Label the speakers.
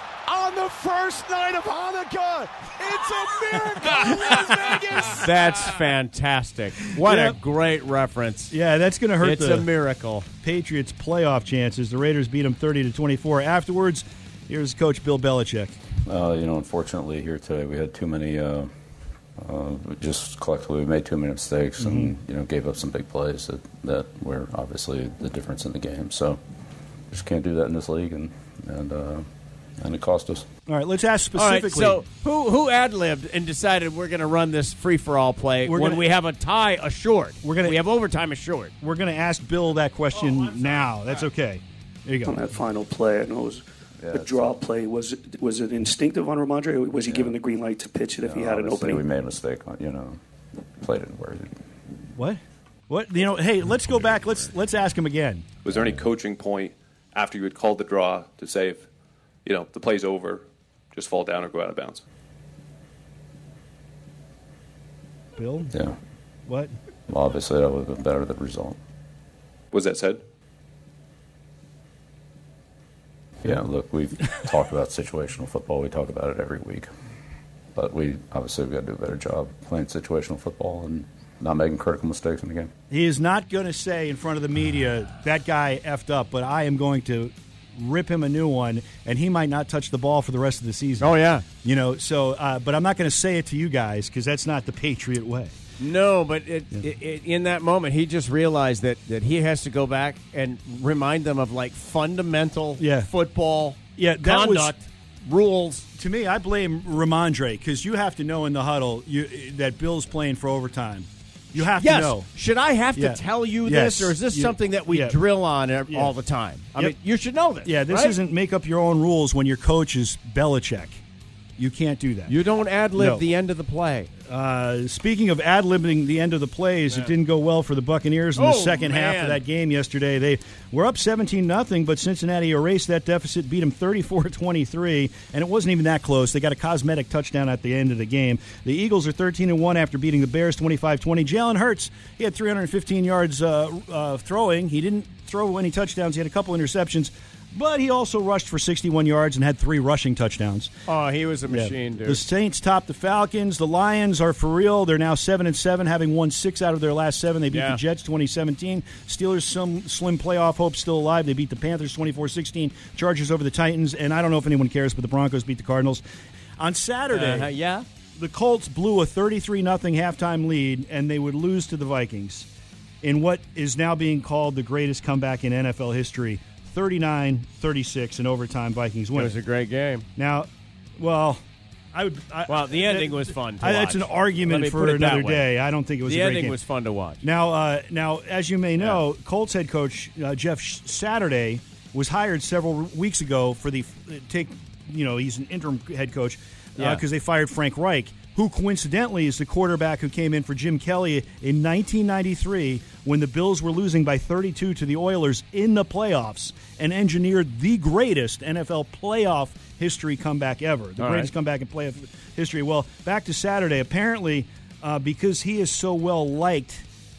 Speaker 1: On the first night of Hanukkah, it's a miracle, Las Vegas.
Speaker 2: That's fantastic. What
Speaker 3: Yep.
Speaker 2: a great reference.
Speaker 3: Yeah, that's going to hurt
Speaker 2: It's
Speaker 3: the
Speaker 2: a miracle.
Speaker 3: Patriots' playoff chances. The Raiders beat them 30 to 24. Afterwards, here's Coach Bill Belichick.
Speaker 4: Uh, you know, unfortunately, here today we had too many. Uh, uh, just collectively, we made too many mistakes, and you know, gave up some big plays that, that were obviously the difference in the game. So, just can't do that in this league, and and uh, and it cost us.
Speaker 3: All right, let's ask
Speaker 2: All right,
Speaker 3: specifically.
Speaker 2: so who who ad libbed and decided we're going to run this free for all play
Speaker 3: We're
Speaker 2: when
Speaker 3: gonna-
Speaker 2: we have a tie assured?
Speaker 3: We're gonna-
Speaker 2: we have overtime assured.
Speaker 3: We're going to ask Bill that question now. That's okay. There you
Speaker 5: on
Speaker 3: go.
Speaker 5: that final play. I know it was a draw play. Was it, was it instinctive on Ramondre, or was he given the green light to pitch it if he had an
Speaker 4: Obviously,
Speaker 5: opening?
Speaker 4: we made a mistake. You know, played it where
Speaker 3: What? What? You know, hey, let's go back. Let's let's ask him again.
Speaker 6: Was there any coaching point after you had called the draw to say, if, you know, the play's over, just fall down or go out of bounds?
Speaker 3: Bill?
Speaker 4: Yeah.
Speaker 3: What?
Speaker 4: Well, obviously, that would have been better the result.
Speaker 6: Was that said?
Speaker 4: Yeah, look, we've talked about situational football. We talk about it every week. But we obviously we've got to do a better job playing situational football and not making critical mistakes in the game.
Speaker 3: He is not going to say in front of the media that guy effed up, but I am going to rip him a new one, and he might not touch the ball for the rest of the season.
Speaker 2: Oh, yeah.
Speaker 3: you know. So, uh, but I'm not going to say it to you guys because that's not the Patriot way.
Speaker 2: No, but it, it, it, in that moment, he just realized that, that he has to go back and remind them of like fundamental
Speaker 3: Yeah.
Speaker 2: football
Speaker 3: Yeah, that was-
Speaker 2: conduct rules.
Speaker 3: To me, I blame Ramondre because you have to know in the huddle you, that Bill's playing for overtime. You have
Speaker 2: Yes.
Speaker 3: to know.
Speaker 2: Should I have
Speaker 3: Yeah.
Speaker 2: to tell you
Speaker 3: Yes.
Speaker 2: this, or is this
Speaker 3: You-
Speaker 2: something that we
Speaker 3: yeah.
Speaker 2: drill on ev-
Speaker 3: Yeah.
Speaker 2: all the time? I
Speaker 3: Yep.
Speaker 2: mean, you should know this.
Speaker 3: Yeah, this
Speaker 2: right?
Speaker 3: isn't make up your own rules when your coach is Belichick. You can't do that.
Speaker 2: You don't ad lib
Speaker 3: No.
Speaker 2: the end of the play.
Speaker 3: Uh, speaking of ad libbing the end of the plays, it didn't go well for the Buccaneers in the
Speaker 2: Oh,
Speaker 3: second half
Speaker 2: man.
Speaker 3: of that game yesterday. They were up 17 nothing, but Cincinnati erased that deficit, beat them 34 23, and it wasn't even that close. They got a cosmetic touchdown at the end of the game. The Eagles are 13 and 1 after beating the Bears 25 20. Jalen Hurts, he had 315 yards uh, uh, throwing. He didn't throw any touchdowns, he had a couple interceptions. But he also rushed for 61 yards and had three rushing touchdowns.
Speaker 2: Oh, he was a
Speaker 3: Yeah.
Speaker 2: machine, dude.
Speaker 3: The Saints topped the Falcons. The Lions are for real. They're now seven and seven, having won six out of their last seven. They beat
Speaker 2: Yeah.
Speaker 3: the Jets 2017. Steelers some slim playoff hope still alive. They beat the Panthers 24-16. Chargers over the Titans, and I don't know if anyone cares, but the Broncos beat the Cardinals on Saturday.
Speaker 2: Uh, yeah.
Speaker 3: The Colts blew a 33 0 halftime lead, and they would lose to the Vikings in what is now being called the greatest comeback in NFL history. 39 36 in overtime, Vikings win.
Speaker 2: It was a great game.
Speaker 3: Now, well, I would. I,
Speaker 2: Well, the ending
Speaker 3: that-
Speaker 2: was fun to
Speaker 3: I- That's an
Speaker 2: watch. Let
Speaker 3: argument
Speaker 2: me
Speaker 3: for
Speaker 2: put it that
Speaker 3: another
Speaker 2: way.
Speaker 3: day. I don't think it was.
Speaker 2: the
Speaker 3: a great
Speaker 2: ending
Speaker 3: game.
Speaker 2: was fun to watch.
Speaker 3: Now, uh, now, as you may know, Colts head coach uh, Jeff Sh- Saturday was hired several weeks ago for the uh, take. You know, he's an interim head coach because
Speaker 2: Yeah.
Speaker 3: they fired Frank Reich, who coincidentally is the quarterback who came in for Jim Kelly in 1993 when the Bills were losing by 32 to the Oilers in the playoffs and engineered the greatest NFL playoff history comeback ever. The
Speaker 2: All
Speaker 3: greatest
Speaker 2: right.
Speaker 3: comeback in playoff history. Well, back to Saturday. Apparently, uh, because he is so well liked